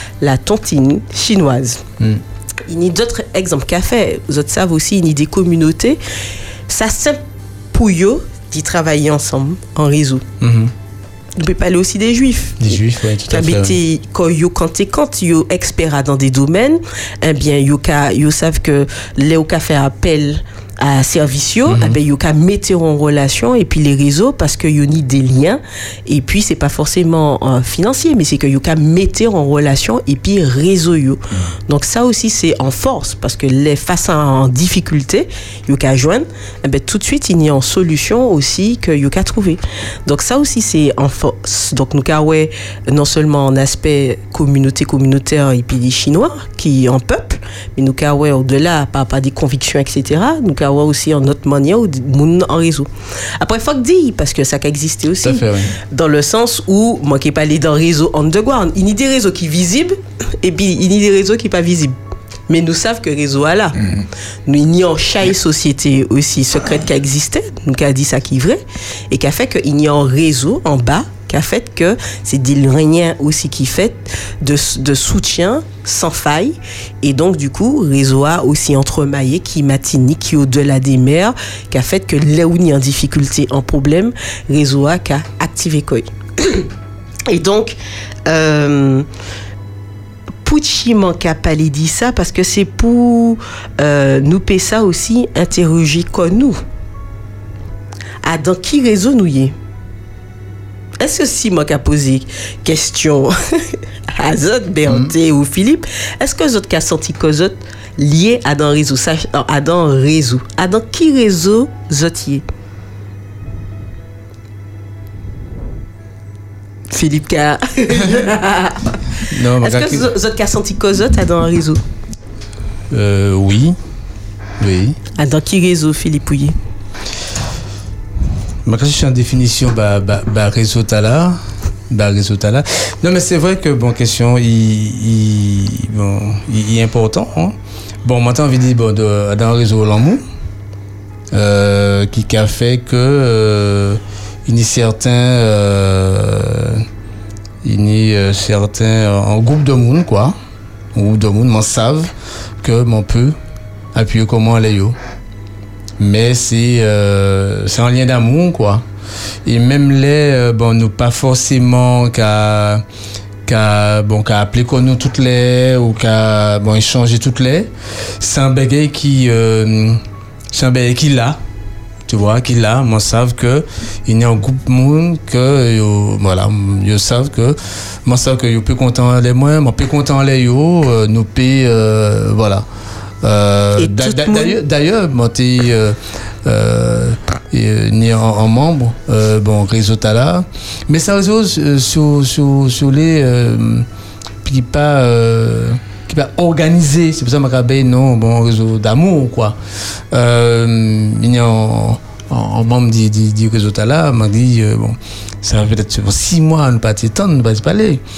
La tontine chinoise. Il y a d'autres exemples qu'a fait. Vous autres savez aussi il y a des communautés. Ça simple pour eux d'y travailler ensemble en réseau. Mhm. On peut parler aussi des juifs Des juifs, ouais, tout à fait. quand yo quand yo expert dans des domaines eh bien yo savent que les ka fait appel à servicio Mhm. eh bien yo ka mettre en relation et puis les réseaux parce que yo ni des liens et puis c'est pas forcément euh, financier mais c'est que yo ka mettre en relation et puis réseau yo Mhm. donc ça aussi c'est en force parce que les face à en difficulté yo ka joindre eh ben tout de suite il y a une solution aussi que yo ka trouver donc ça aussi c'est en force donc nous ka ouais non seulement en aspect communauté communautaire et puis les chinois qui en peuple mais nous ka ouais au-delà par par des convictions etc nous ka ouais aussi en autre manière ou moun en réseau après faut que dire parce que ça a existé aussi fait, oui. dans le sens où moi qui parler d'un réseau underground il y a des réseaux qui visibles et puis il y a des réseaux qui pas visibles mais nous savons que réseau est là. Nous, il y a en chaque société aussi secrète qui existait, nous qui a dit ça qui est vrai, et qui a fait qu'il y a un réseau en bas qui a fait que c'est des liens aussi qui fait de, soutien sans faille. Et donc du coup réseau a aussi entremaillé qui matini qui au-delà des mers qui a fait que là où il a en difficulté en problème réseau a qui a activé quoi et donc euh, Pucci manque à parler dit ça parce que c'est pour euh, nous payer aussi interroger comme nous. À dans qui réseau nous Est-ce que si moi qui a posé question à Zot, Béanté ou Philippe, est-ce que Zot qui a senti que Zot lié à dans réseau, ça, à dans réseau, à dans qui réseau Zot y est? Philippe qui a... Non, Est-ce que Zot Zot qui a senti que Zot a dans réseau? Euh, oui. Oui. Ah, dans qui réseau, Philippe Pouillet? Je suis en définition, bah, bah, bah réseau tala, bah, réseau tala. Non, mais c'est vrai que, bon, question, il, il, bon, il, est important, hein. Bon, maintenant, on dire, bon, de, dans le réseau Lamou, euh, qui, qui a fait que, euh, il y a certains, euh, il y a certains, en groupe de monde, quoi. Un groupe de monde, m'en savent que mon peut appuyer comment les yo mais c'est euh, c'est un lien d'amour quoi. Et même les euh, bon nous pas forcément qu'à qu'à bon qu'à appeler comme nous toutes les ou qu'à bon échanger toutes les. C'est un bagage qui euh, c'est un bagage qui l'a. Tu vois qui l'a. Moi savent que il y a un groupe monde que yo, voilà ils savent que moi savent que yo plus content les moi moi plus content les yo euh, nous paye euh, voilà euh, d'ailleurs moi t'es, euh, euh, ni en, en membre, euh, bon, réseau Tala. Mais ça réseau euh, sur, sur, sur les. Euh, qui pas. Qui pas organisé, c'est pour ça que je non, bon, réseau d'amour, quoi. Il y a en, en, en membre du, du, du réseau Tala, m'a dit, euh, bon, ça va peut-être six mois, ne pas t'étendre, ne pas se parler.